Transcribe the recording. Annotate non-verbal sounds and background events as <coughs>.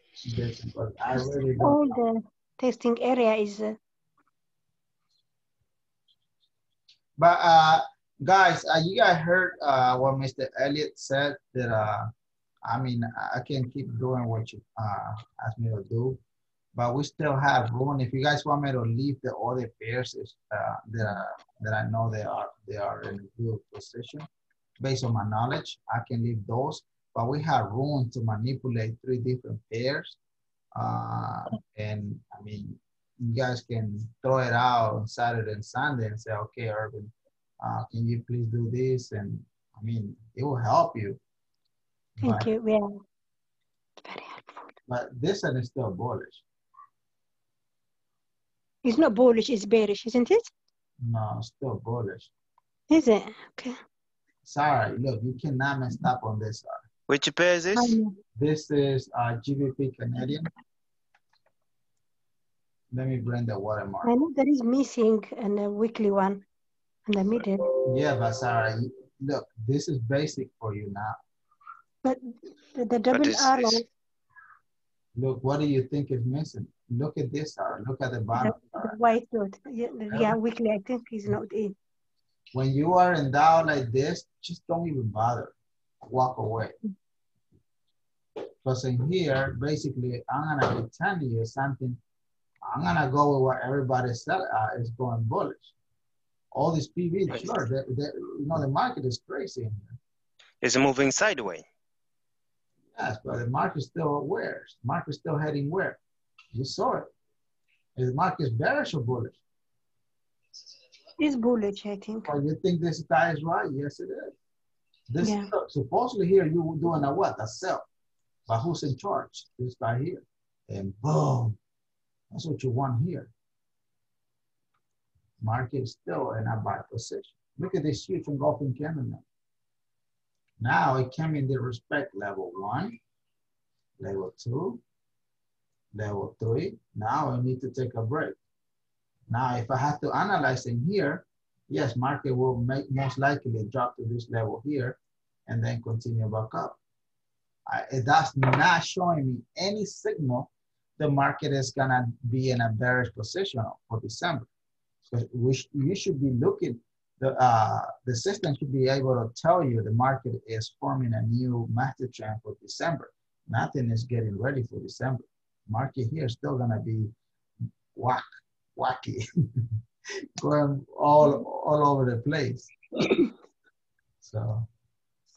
this. But I really don't. All the testing area is. Uh... But uh, guys, uh, you guys heard uh, what Mr. Elliott said that uh, I mean, I can keep doing what you uh, asked me to do, but we still have room. If you guys want me to leave the other pairs uh, that, are, that I know they are they are in a good position, based on my knowledge, I can leave those. But we have room to manipulate three different pairs, uh, and I mean, you guys can throw it out on Saturday and Sunday and say, okay, Urban, uh, can you please do this? And I mean, it will help you Thank but, you. Yeah. Very helpful. But this one is still bullish. It's not bullish, it's bearish, isn't it? No, it's still bullish. Is it? Okay. Sorry, look, you cannot mess up on this side. Which pair is this? This is uh, GBP Canadian. Let me bring the watermark. I know there is missing in a weekly one in the middle. Yeah, but Sarah, look, this is basic for you now. But the, the double arrow. Look, what do you think is missing? Look at this arrow. Look at the bottom. The, the white dot. Yeah, yeah, weekly. I think he's not in. When you are in Dow like this, just don't even bother. Walk away. Because in here, basically, I'm gonna be telling you something. I'm gonna go with what everybody uh, is going bullish. All these PV, sure, they, they, you know, the market is crazy in here. It's moving sideways. Yes, but the market's still where? The market's still heading where? You saw it. Is the market bearish or bullish? It's bullish, I think. Oh, you think this guy is right? Yes, it is. This yeah. supposedly here you were doing a what? A sell. But who's in charge? This guy here. And boom. That's what you want here. Market is still in a buy position. Look at this huge engulfing candle now. Now it came in the respect level one, level two, level three. Now I need to take a break. Now, if I have to analyze in here, yes, market will make most likely drop to this level here and then continue back up. I, that's not showing me any signal the market is gonna be in a bearish position for December. So we sh you should be looking, the, uh, the system should be able to tell you the market is forming a new master trend for December. Nothing is getting ready for December. Market here is still gonna be whack, wacky, <laughs> going all, all over the place. <coughs> So,